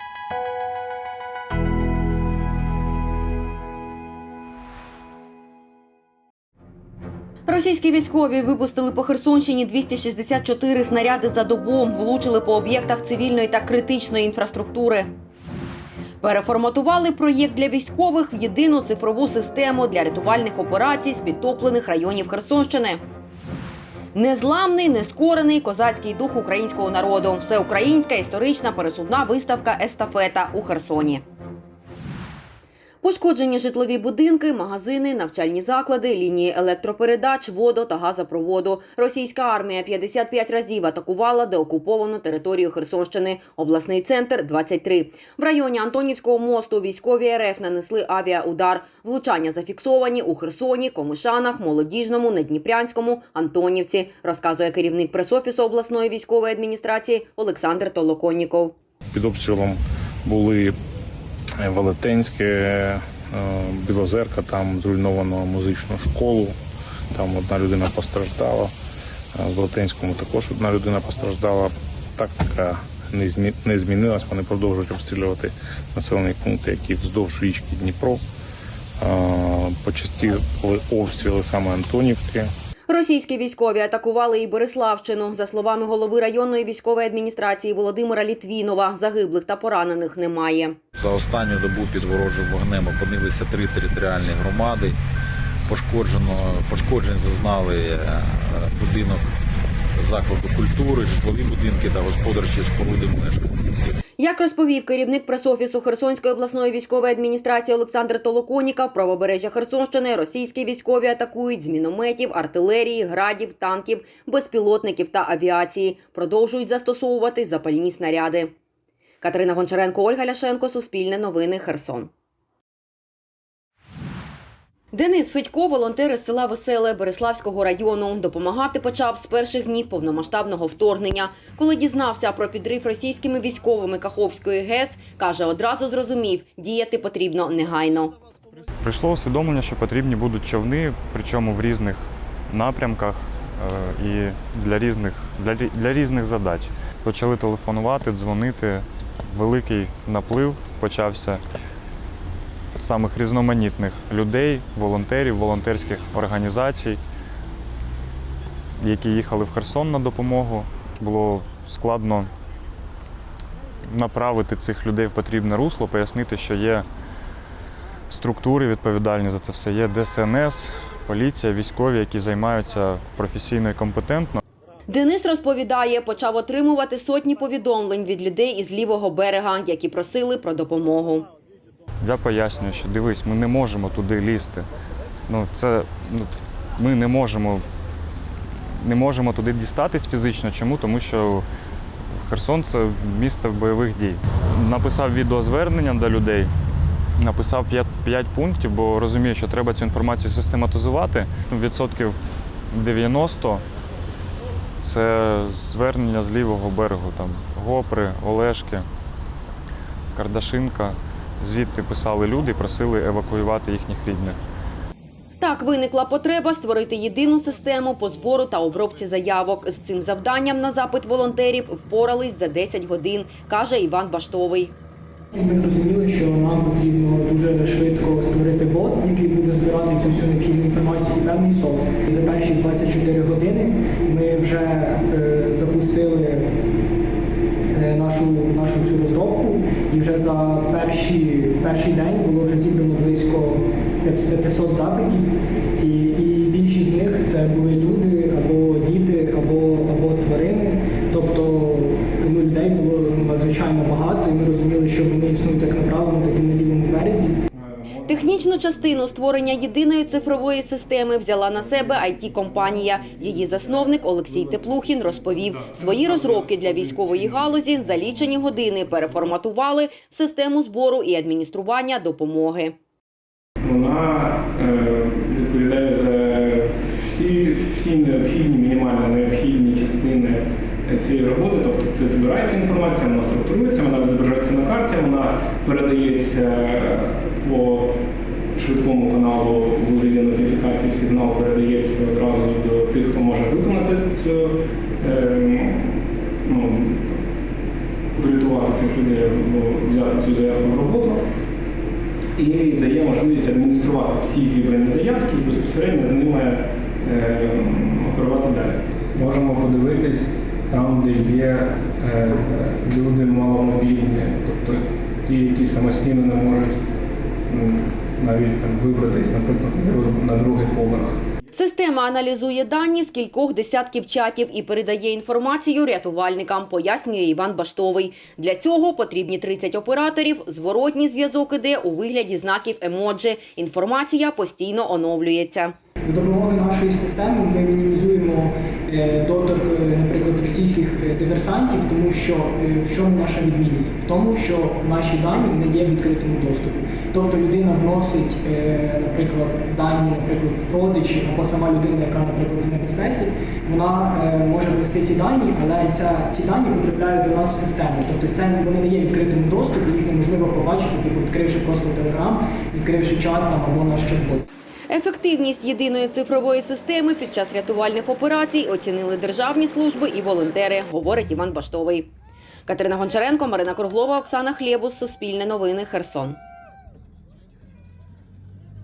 Російські військові випустили по Херсонщині 264 снаряди за добу, влучили по об'єктах цивільної та критичної інфраструктури. Переформатували проєкт для військових в єдину цифрову систему для рятувальних операцій з підтоплених районів Херсонщини. Незламний, нескорений козацький дух українського народу. Всеукраїнська історична пересувна виставка Естафета у Херсоні. Пошкоджені житлові будинки, магазини, навчальні заклади, лінії електропередач, водо та газопроводу. Російська армія 55 разів атакувала деокуповану територію Херсонщини. Обласний центр 23. В районі Антонівського мосту військові РФ нанесли авіаудар. Влучання зафіксовані у Херсоні, Комишанах, Молодіжному, Недніпрянському, Антонівці, розказує керівник пресофісу обласної військової адміністрації Олександр Толоконніков. Під обстрілом були Велетенське, е, Білозерка, там зруйновано музичну школу, там одна людина постраждала. Е, В Велетенському також одна людина постраждала. Тактика не змінилась, вони продовжують обстрілювати населені пункти, які вздовж річки Дніпро. Е, Почастіли обстріли саме Антонівки. Російські військові атакували і Бориславщину. За словами голови районної військової адміністрації Володимира Літвінова, загиблих та поранених немає. За останню добу під ворожим вогнем опинилися три територіальні громади. Пошкоджено, пошкоджень зазнали е, будинок закладу культури, житлові будинки та господарчі споруди мешканців. Як розповів керівник пресофісу Херсонської обласної військової адміністрації Олександр Толоконіка, в правобережжя Херсонщини російські військові атакують з мінометів, артилерії, градів, танків, безпілотників та авіації. Продовжують застосовувати запальні снаряди. Катерина Гончаренко, Ольга Ляшенко, Суспільне новини, Херсон. Денис Федько, волонтер із села Веселе Береславського району, допомагати почав з перших днів повномасштабного вторгнення. Коли дізнався про підрив російськими військовими Каховської ГЕС, каже, одразу зрозумів, діяти потрібно негайно. Прийшло усвідомлення, що потрібні будуть човни, причому в різних напрямках е, і для різних, для, для різних задач. Почали телефонувати, дзвонити. Великий наплив почався самих різноманітних людей, волонтерів, волонтерських організацій, які їхали в Херсон на допомогу. Було складно направити цих людей в потрібне русло, пояснити, що є структури відповідальні за це все. Є ДСНС, поліція, військові, які займаються професійно і компетентно. Денис розповідає, почав отримувати сотні повідомлень від людей із лівого берега, які просили про допомогу. Я пояснюю, що дивись, ми не можемо туди лізти. Ну, це, ну, ми не можемо, не можемо туди дістатись фізично. Чому? Тому що Херсон це місце бойових дій. Написав відеозвернення до людей, написав 5, 5 пунктів, бо розумію, що треба цю інформацію систематизувати. Відсотків 90 це звернення з лівого берегу, там Гопри, Олешки, Кардашинка. Звідти писали люди і просили евакуювати їхніх рідних. Так виникла потреба створити єдину систему по збору та обробці заявок. З цим завданням на запит волонтерів впорались за 10 годин, каже Іван Баштовий. Ми зрозуміли, що нам потрібно дуже швидко створити бот, який буде збирати цю всю необхідну інформацію і певний софт. І за перші 24 години ми вже е, запустили е, нашу, нашу цю розробку, і вже за перші, перший день було вже зібрано близько 500 запитів. Технічну частину створення єдиної цифрової системи взяла на себе it компанія Її засновник Олексій Теплухін розповів, свої розробки для військової галузі за лічені години переформатували в систему збору і адміністрування допомоги. Вона е, відповідає за всі, всі необхідні, мінімально необхідні частини цієї роботи. Тобто це збирається інформація, вона структурується, вона відображається на карті, вона передається по швидкому каналу у вигляді нотифікації сигнал передається одразу до тих, хто може виконати цю е, ну, врятувати цих людей, взяти цю заявку в роботу. І дає можливість адмініструвати всі зібрані заявки і безпосередньо з ними е, оперувати далі. Можемо подивитись там, де є е, люди маломобільні, тобто ті, які самостійно не можуть навіть там вибратись, наприклад, на друг- на другий поверх. Система аналізує дані з кількох десятків чатів і передає інформацію рятувальникам, пояснює Іван Баштовий. Для цього потрібні 30 операторів. Зворотній зв'язок іде у вигляді знаків емоджі. Інформація постійно оновлюється. За допомогою нашої системи ми мінімізуємо е, дотик, е, наприклад, російських е, диверсантів, тому що е, в чому наша відмінність? В тому, що наші дані не є в відкритому доступі. Тобто людина вносить, е, наприклад, дані, наприклад, родичі або сама людина, яка, наприклад, в небезпеці, вона може ввести ці дані, але ця, ці дані потрапляють до нас в систему. Тобто це вони не є в відкритому доступі, їх неможливо побачити, типу відкривши просто телеграм, відкривши чат там або наш чат-бот. Ефективність єдиної цифрової системи під час рятувальних операцій оцінили державні служби і волонтери, говорить Іван Баштовий. Катерина Гончаренко, Марина Круглова, Оксана Хлєбус, Суспільне новини, Херсон.